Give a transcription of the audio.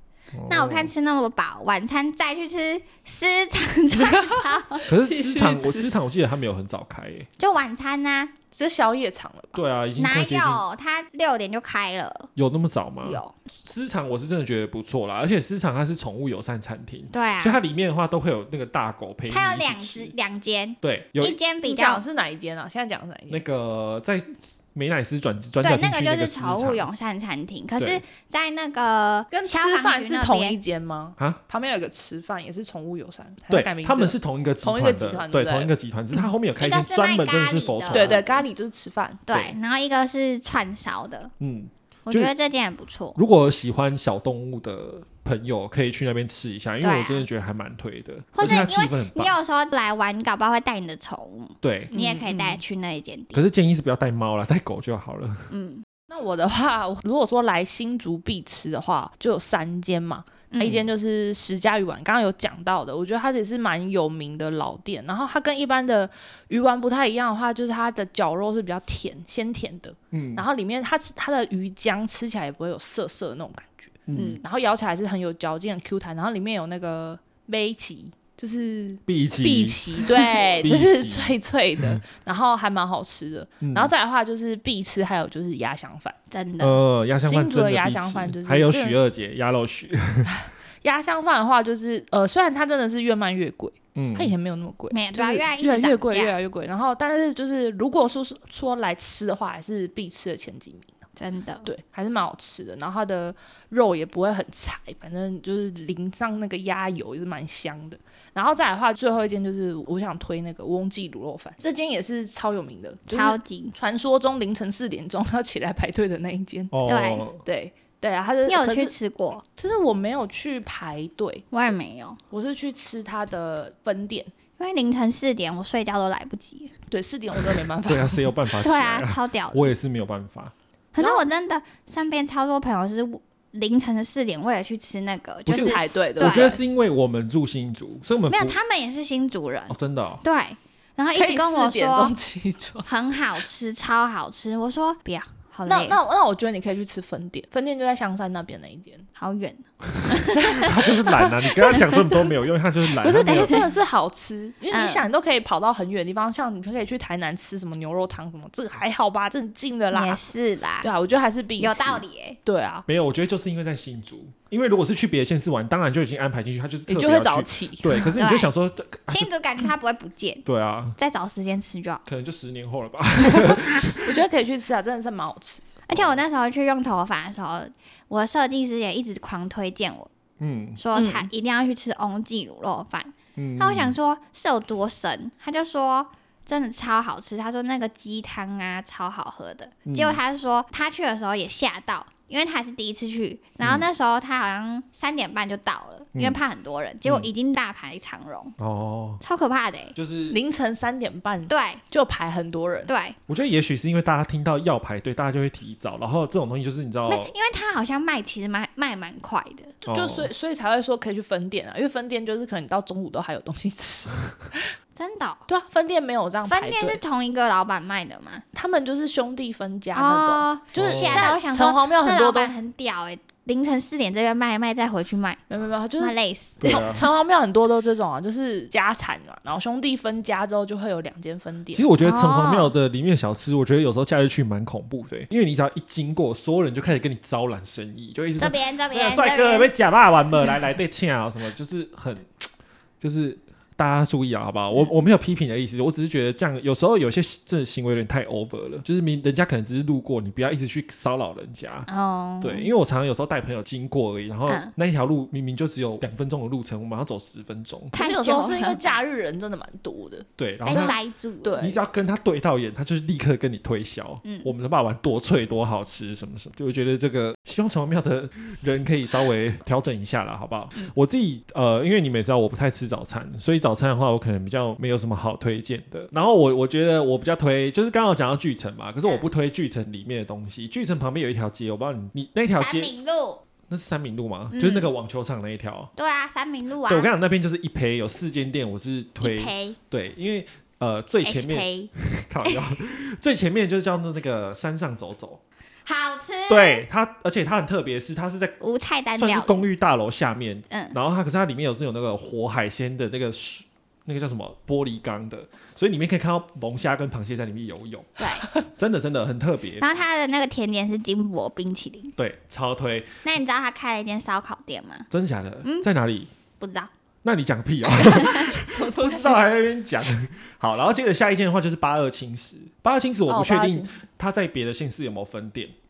哦那我看，吃那么饱，晚餐再去吃私肠串烧，可继是市续场吃我市场我记得它没有很早开欸耶， 就晚餐呐、这是宵夜场了吧？对啊，已经哪快接近有？它六点就开了，有那么早吗？有私场我是真的觉得不错啦，而且私场它是宠物友善餐厅，对啊所以，它里面的话都会有那个大狗陪你它有一两起只吃，两间，对，有一间比你讲较的是哪一间啊？现在讲的是哪一那间？个在美乃斯转转角对，进个去就个是私宠场物友善餐厅，可是对，在那个跟吃消防饭局是那同边一间吗？啊，旁边有个吃饭也是宠物友善，还改对，名字他们了是同一个集同一团个的，集团对，对不对同一个集团，只是它后面有开一间嗯一个是卖专门真的是咖喱佛的茶，对对，咖喱就是吃饭，对，然后一个是串烧的，嗯，我就觉得这间也不错。如果喜欢小动物的朋友可以去那边吃一下，因对为啊我真的觉得还蛮推的，或而且是它因气氛很你棒，有时候来玩，你搞不好会带你的宠物，对。你也可以带嗯嗯去那一间店。可是建议是不要带猫啦，带狗就好了。 嗯，那我的话，我如果说来新竹必吃的话，就有三间嘛。嗯啊一间就是石家鱼丸，刚刚有讲到的，我觉得它也是蛮有名的老店。然后它跟一般的鱼丸不太一样的话，就是它的绞肉是比较甜，鲜甜的。嗯然后里面它吃它的鱼浆吃起来也不会有涩涩的那种感觉，嗯，然后咬起来是很有嚼劲、很 Q 弹。然后里面有那个梅奇，就是碧琪，碧琪，对，碧就琪是脆脆的， 然后还蛮好吃的。嗯，然后再来的话就是必吃，还有就是鸭香饭。真的，呃，鸭香饭新竹真的必鸭吃香饭就是还有真的许二姐鸭肉许，鸭香饭的话，就是呃，虽然它真的是越卖越贵，嗯它以前没有那么贵，没有，就对啊，是越来越来越涨贵，价越来越贵。然后，但是就是如果说是说来吃的话，还是必吃的前几名，真的。对，还是蛮好吃的。然后它的肉也不会很柴，反正就是淋上那个鸭油也是蛮香的。然后再来的话，最后一间就是我想推那个翁记卤肉饭，这间也是超有名的，就是超级，传说中凌晨四点钟要起来排队的那一间。哦，对对啊，它呃的你有可去是吃过？可是我没有去排队，我也没有，我是去吃它的分店，因为凌晨四点我睡觉都来不及。对，四点我都没办 法 对。啊，谁有办法起对来啊，啊？超屌的。我啊也是没有办法，可是我真的身边超多朋友是凌晨的四点为了去吃那个，不就是是排队的，对啊我觉得是因为我们住新竹，所以我们没有，不他们也是新族人哦，，真的哦，对，然后一可直以跟我四点说钟起 床。很好吃，超好吃。我说不要，好那累，哦那那我觉得你可以去吃分店，分店就在香山那边那一间，好远。他就是懒啊！你跟他讲什么都没有用，他就是懒。不是，他可没有是真的 是好吃，因为嗯你想，你都可以跑到很远的地方，像你可以去台南吃什么牛肉汤什么，这个还好吧，这很近的也啦。是啦对，啊，我觉得还是比有道。理哎、对啊，没有，我觉得就是因为在新竹，因为如果是去别的县市玩，当然就已经安排进去，他就是你特别就会要早去起。对，可是你就想说，对新竹感觉他不会不 见，对啊，再找时间吃就哦好。可能就十年后了吧。我觉得可以去吃啊，真的是蛮好吃。而且我那时候去用头发的时候，我设计师也一直狂推荐我嗯说嗯他一定要去吃翁记卤肉饭。嗯，那、我想说是有多神，他就说。真的超好吃，他说那个鸡汤啊超好喝的。嗯结果他说他去的时候也吓到，因为他也是第一次去，然后那时候他好像三点半就到了，因为嗯怕很多人，结果已经大排长龙，哦，超可怕的、欸。就是凌晨三点半对就排很多人，对，我觉得也许是因为大家听到要排队，大家就会提早，然后这种东西就是你知道没、，因为他好像卖其实卖卖蛮快的，哦就所以所以才会说可以去分店啊，因为分店就是可能你到中午都还有东西吃。 真的哦、哦对啊，分店没有这样分排店是队，同一个老板卖的吗？他们就是兄弟分家那种，哦，就是吓像到我想城说，隍庙很那多老都板很屌哎、凌晨四点这边卖卖再回去卖，没有没有没有，就是卖累死。对城啊城隍庙很多都这种啊，就是家产嘛，然后兄弟分家之后就会有两间分其店实。我觉得城隍庙的里面小吃，我觉得有时候假日去蛮恐怖的，因为你只要一经过，所有人就开始跟你招揽生意，就一直这说边这那边个帅哥这被边，假霸玩了，来来被欠啊什么，就是很就是。大家注意啊，好不好？我我没有批评的意思，我只是觉得这样有时候有些这行为有点太 over 了，就是明人家可能只是路过，你不要一直去骚扰人家。哦，对，因为我常常有时候带朋友经过而已，然后嗯那一条路明明就只有两分钟的路程，我们要走十分钟。可太是久有了，时候是因为假日人真的蛮 多的，对，然被后他塞住了，对你只要跟他对啊到眼，他就是立刻跟你推销。嗯我们的霸王多脆多好吃，什么什么，就我觉得这个希望城隍庙的人可以稍微调整一下啦，好不好？嗯我自己呃，因为你们也知道我不太吃早餐，所以早餐的话我可能比较没有什么好推荐的。然后我我觉得我比较推，就是刚好讲到巨城嘛，可是我不嗯推巨城里面的东西。巨城旁边有一条街，我不知道你你那条三街明路，那是三民路吗？嗯就是那个网球场那一条。对啊，三明路啊，对，我跟你讲，那边就是一胚有四间店，我是推一胚对，因为呃最前 S 面胚 烤腰，最前面就是叫做那个山上走走。好吃，，对它，而且它很特别，是它是在无菜嗯单算是料理，公寓大楼下面，嗯，然后它可是它里面有是有那个活海鲜的那个水那个叫什么玻璃缸的，所以里面可以看到龙虾跟螃蟹在里面游泳，对。真的真的很特别。然后它的那个甜点是金箔冰淇淋。对，超推，那你知道他开了一间烧烤店吗？真的假的？嗯在哪里？不知道，那你讲个屁啊！不 知道还在那边讲。好，然后接着下一件的话就是八二青石，八二青石我不哦确八二定青它在别的县市有没有分店，